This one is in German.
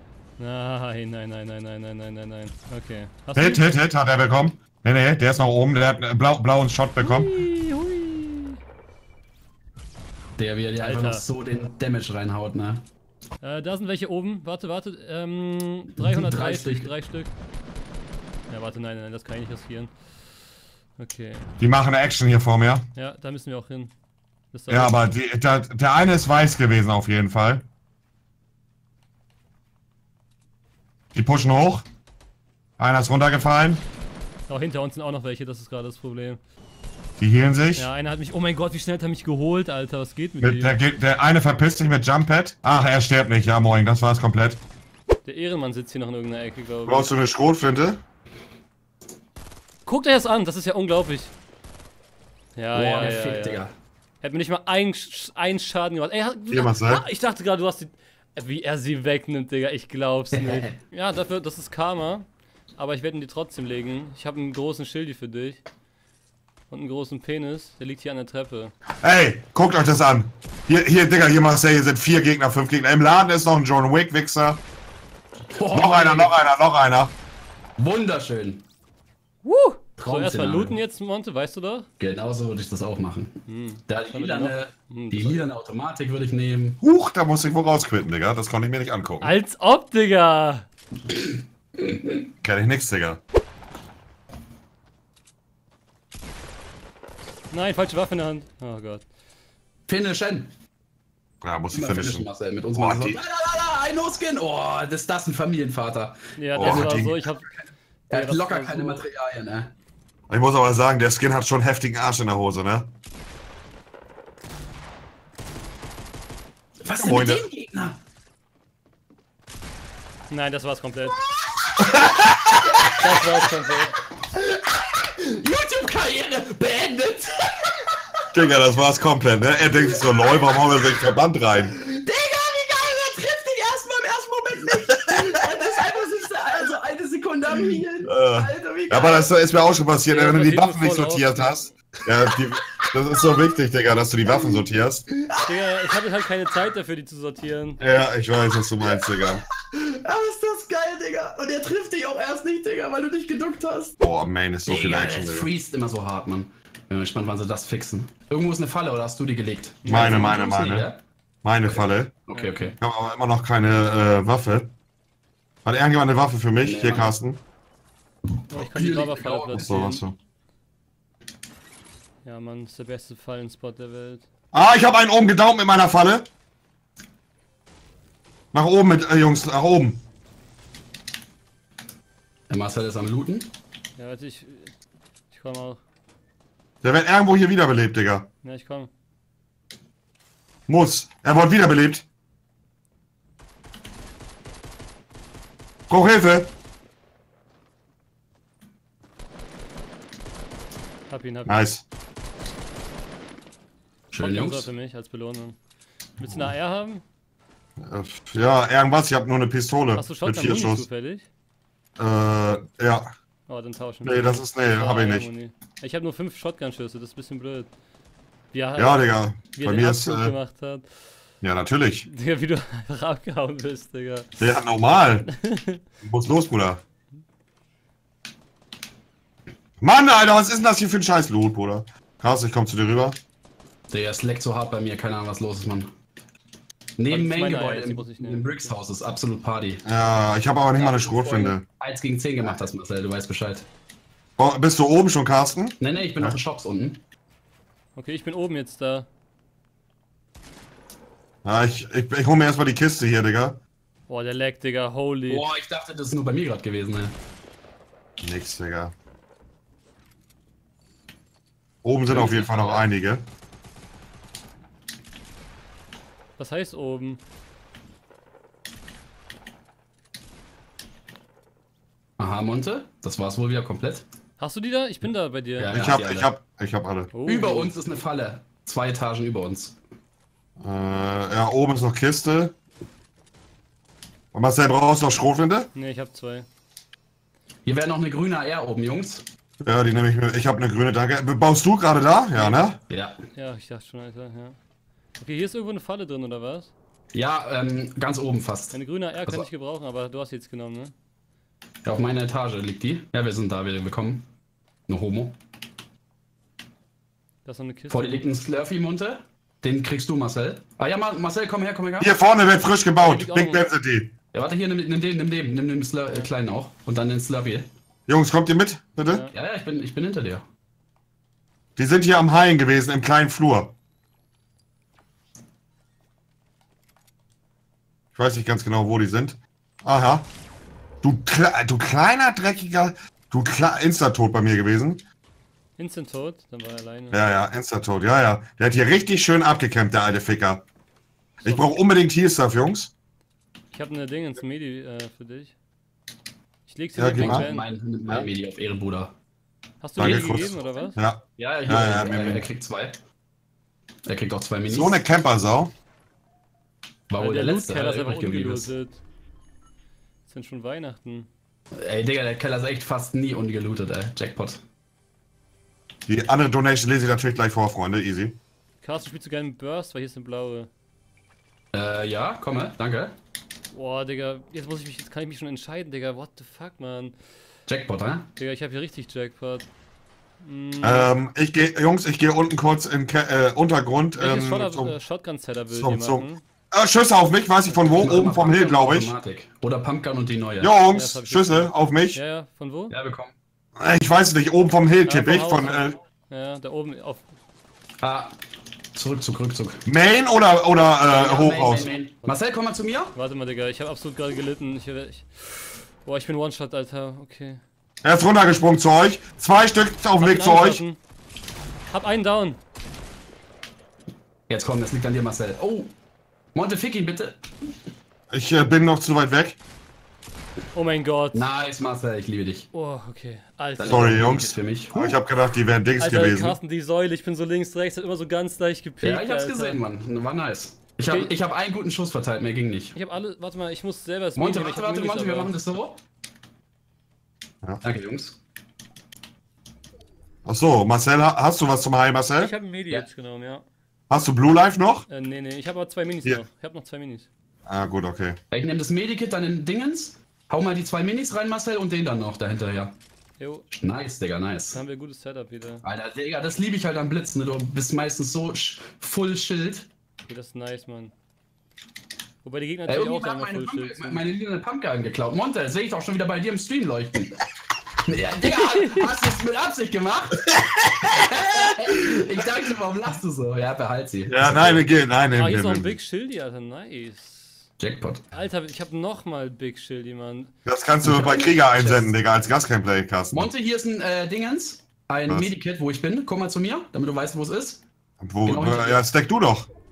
Nein, nein, nein, nein, nein, nein, nein, nein, nein. Okay. Hast Hit, du? Hit, Hit hat er bekommen. Nee, nee, der ist noch oben. Der hat einen blau, blauen Shot bekommen. Hui, hui. Der, wie er dir einfach Alter. noch so den Damage reinhaut, ne? Äh, da sind welche oben. Warte, warte. Ähm, 330, Drei Stück. Ja, warte, nein, nein, das kann ich nicht riskieren. Okay. Die machen Action hier vor mir. Ja, da müssen wir auch hin. Ja, aber die, der, der eine ist weiß gewesen auf jeden Fall. Die pushen hoch. Einer ist runtergefallen. Auch hinter uns sind auch noch welche, das ist gerade das Problem. Die healen sich. Ja, einer hat mich. Oh mein Gott, wie schnell hat er mich geholt, Alter. Was geht mit Mit, ihm? der, geht- der eine verpisst sich mit Jump Pad. Ach, er stirbt nicht. Ja, moin, das war's komplett. Der Ehrenmann sitzt hier noch in irgendeiner Ecke, glaube ich. Brauchst du eine Schrotflinte? Guckt euch das an, das ist ja unglaublich. Ja, Boah, ja, der ja, Fick, ja. Digga. Hätte mir nicht mal einen, Sch- einen Schaden gemacht. Ey, Hier, Marcel. ah, ich dachte gerade, du hast die. Wie er sie wegnimmt, Digga, ich glaub's nicht. ja, dafür, das ist Karma. Aber ich werde ihn dir trotzdem legen. Ich habe einen großen Schildi für dich. Und einen großen Penis. Der liegt hier an der Treppe. Ey, guckt euch das an. Hier, hier, Digga, hier Marcel, hier sind vier Gegner, fünf Gegner. Im Laden ist noch ein John Wick Wichser. Boah, Noch einer, noch einer, noch einer. Wunderschön. Woo! So, Traum- erstmal looten jetzt, Monte, weißt du doch? Genauso würde ich das auch machen. Da die lilane, Hm, die das- lilane Automatik würde ich nehmen. Huch, da muss ich wohl rausquitten, Digga. Das konnte ich mir nicht angucken. Als ob, Digga! Kenn ich nix, Digga. Nein, falsche Waffe in der Hand. Oh Gott. Finishen. Ja, muss ich finishen, finishen. Marcel. Mit uns Boah, mal so. die- La, la, la, la, ein No-Skin. Oh, das ist das ein Familienvater. Ja, Oh, das war die- so, ich hab. Er hat locker war keine so- Materialien, ne? Ich muss aber sagen, der Skin hat schon heftigen Arsch in der Hose, ne? Was denn Freunde. mit dem Gegner? Nein, das war's komplett. das war's komplett. YouTube-Karriere beendet. Digga, das war's komplett, ne? Er denkt sich so, lol, warum haben wir sich Verband rein? Digga, wie geil, er trifft den erstmal im ersten Moment nicht. Und das ist einfach so, also eine Sekunde am Healen. Äh, Alter, wie geil. Ja, aber das ist mir auch schon passiert, Ja, wenn du die Waffen nicht sortiert hast. Ja, die, das ist so wichtig, Digga, dass du die Waffen sortierst. Digga, ich hatte halt keine Zeit dafür, die zu sortieren. Ja, ich weiß, was du meinst, Digga. Ah, ist das geil, Digga. Und er trifft dich auch erst nicht, Digga, weil du dich geduckt hast. Boah, Main ist so viel Digga, Action, das Digga. freest immer so hart, Mann. Bin mal gespannt, wann sie das fixen. Irgendwo ist eine Falle, oder hast du die gelegt? Meine, meine, hast die, meine. ja? Meine Falle. Okay, okay. Ich habe aber immer noch keine äh, Waffe. Hat irgendjemand eine Waffe für mich? Nee, Hier, Mann. Carsten. Oh, ich kann die Lavafalle So, platzieren. so. Ja, Mann, ist der beste Fallenspot der Welt. Ah, ich habe einen oben gedaumt mit meiner Falle. Nach oben mit, äh, Jungs, nach oben. Der Marcel ist am Looten. Ja, warte, ich. Ich komm auch. Der wird irgendwo hier wiederbelebt, Digga. Ja, ich komm. Muss. Er wurde wiederbelebt. Brauch Hilfe. Hab ihn, hab ihn. Nice. Schön, Jungs. für mich als Belohnung. Willst du eine AR haben? Äh, Ja, irgendwas. Ich habe nur eine Pistole. Hast du mit Shotgun vier Muni Schuss. zufällig? Äh, ja. Oh, dann tauschen Nee, das ist, nee, habe ich nicht. Muni. Ich habe nur fünf Shotgun-Schüsse, das ist ein bisschen blöd. Wie er, Ja, Digga. wie er Bei mir ist, äh, gemacht hat. ja, natürlich. Digga, wie du einfach abgehauen bist, Digga. Ja, normal. Muss los, Bruder. Mann, Alter, was ist denn das hier für ein scheiß Loot, Bruder? Krass, ich komm zu dir rüber. Der ist leckt so hart bei mir, keine Ahnung, was los ist, Mann. Neben meine Main-Gebäude im, muss ich nehmen. im Bricks-Haus ist absolut Party. Ja, ich habe aber nicht mal eine Ja, Schrotflinte. 1 gegen 10 gemacht hast, Marcel, du weißt Bescheid. Oh, bist du oben schon, Carsten? Nee, nee, ich bin auf den Shops unten. Okay, ich bin oben jetzt da. Ja, ich, ich, ich hol mir erstmal die Kiste hier, Digga. Boah, der lag, Digga, holy. Boah, ich dachte, das ist nur bei mir gerade gewesen, ne? Nix, Digga. Oben sind auf jeden Fall noch einige. Was heißt oben? Aha, Monte, das war's wohl wieder komplett. Hast du die da? Ich bin da bei dir. Ja. Ich hab, alle. ich hab, ich hab alle. Oh. Über uns ist eine Falle. Zwei Etagen über uns. Äh, ja, oben ist noch Kiste. Und Marcel, brauchst du noch Schrotflinte? Ne, ich hab zwei. Hier wäre noch eine grüne AR oben, Jungs. Ja, die nehme ich mir. Ich habe eine grüne, danke. Baust du gerade da? Ja, ne? Ja. Ja, ich dachte schon, Alter, ja. Okay, hier ist irgendwo eine Falle drin, oder was? Ja, ähm, ganz oben fast. Eine grüne R kann Also- ich gebrauchen, aber du hast sie jetzt genommen, ne? Ja, auf meiner Etage liegt die. Ja, wir sind da wieder gekommen. Eine Homo. Da ist noch eine Kiste. Vor dir liegt ein Slurfy-Munte. Den kriegst du, Marcel. Ah ja, Mar Marcel, komm her, komm her. Hier vorne wird frisch gebaut. Big. Density. Ja, warte, hier, nimm, nimm den, nimm den, nimm den Slur äh, kleinen auch. Und dann den Slurpy. Jungs, kommt ihr mit, bitte? Ja. Ja, ich bin, ich bin hinter dir. Die sind hier am Haien gewesen, im kleinen Flur. Ich weiß nicht ganz genau, wo die sind. Aha. Du, kle du kleiner, dreckiger... Du kle Insta-Tot bei mir gewesen. Instant tot, dann war er alleine. Ja, ja, Insta-Tot. Ja, ja. Der hat hier richtig schön abgekämpft, der alte Ficker. Ich brauche unbedingt Heal-Stuff, Jungs. Ich habe eine Ding ins Medi äh, für dich. Ich leg sie Ja, direkt. Mein, mein Medi auf Ehrenbruder. Hast du Danke, gegeben, oder was? Ja. Ja, hier, Ja, ja, er, er, er kriegt zwei. Er kriegt auch zwei Minis. So eine Camper-Sau. War wohl der der letzte, Loot-Keller der ist einfach übrig geblieben ist. ungelootet. Ist denn schon Weihnachten? Ey, Digga, der Keller ist echt fast nie ungelootet, ey. Jackpot. Die andere Donation lese ich natürlich gleich vor, Freunde. Easy. Carsten, spielst du gerne mit Burst, weil hier ist eine blaue. Äh, ja, komme, danke. Boah, Digga, jetzt muss ich mich, jetzt kann ich mich schon entscheiden, Digga. What the fuck, man. Jackpot, hä? Digga, ich habe hier richtig Jackpot. Mm, Ähm, ich gehe, Jungs, ich gehe unten kurz in Ke äh, Untergrund. Ähm, Shot zum, äh, Shotgun-Setup will zum- zum- äh, Schüsse auf mich, weiß ich von wo, oben vom Hill, glaube ich. Oder Pumpgun und die neue. Ja, Jungs, hab ich Schüsse auf mich. Ja, ja, von wo? Ja, bekommen. Ich weiß nicht, oben vom Hill Ja, tippe ich. Von äh, Ja, da oben auf. Ah, Zurückzug, Rückzug. Main oder, oder äh, Ja, Hochhaus? Main, Main, Main. Marcel, komm mal zu mir. Warte mal, Digga, ich habe absolut gerade gelitten. Ich, ich, boah, ich bin One-Shot, Alter. Okay. Er ist runtergesprungen zu euch. Zwei Stück auf dem Weg Hab zu euch. Hab einen down. Jetzt komm, das liegt an dir, Marcel. Oh, Monte, fick ihn bitte. Ich äh, bin noch zu weit weg. Oh mein Gott. Nice, Marcel, ich liebe dich. Oh, okay. Alter. Sorry, Das ist Jungs. Für mich. Ich habe gedacht, die wären Dings Alter, gewesen. Carsten, die Säule, ich bin so links, rechts, hat immer so ganz leicht gepickt. Ja, ich hab's Alter. gesehen, Mann. War nice. Ich habe Okay. ich hab einen guten Schuss verteilt, mehr ging nicht. Ich hab alle, warte mal, ich muss selber das Monte, ich warte, hab warte, Monte, wir machen das so. Ja. Danke, Jungs. Ach so, Marcel, ha- hast du was zum High, Ich Marcel? habe ein Medi Ja. jetzt genommen, ja. Hast du Blue Life noch? Äh, nee, nee, ich habe aber zwei Minis Hier. noch. Ich habe noch zwei Minis. Ah, gut, okay. Ich nehme das Medikit dann in Dingens. Hau mal die zwei Minis rein, Marcel, und den dann noch dahinterher. Jo, Nice, Digga, nice. dann haben wir ein gutes Setup wieder. Alter, Digga, das liebe ich halt am Blitz, ne? Du bist meistens so sch- full Schild. Okay, das ist nice, Mann. Wobei die Gegner Ey, natürlich auch irgendjemand einmal hat meine, voll Pump, Schild sind. meine lila Pumpgun geklaut. Monte, das sehe ich doch schon wieder bei dir im Stream leuchten. Ja, Digga, hast du es mit Absicht gemacht? ich dachte, warum lachst du so? Ja, behalt sie. Ja, nein, wir gehen. Nein, nein, Ah, hier ist noch ein. Big Shildy, Alter, nice. Jackpot. Alter, ich habe nochmal Big Shildy, Mann. Das kannst du bei Krieger einsenden, Digga, als Gastgameplay, Carsten. Monte, hier ist ein äh, Dingens. Ein Was? Medikit, wo ich bin. Komm mal zu mir, damit du weißt, wo es ist. Wo, dir. ja, stack du doch.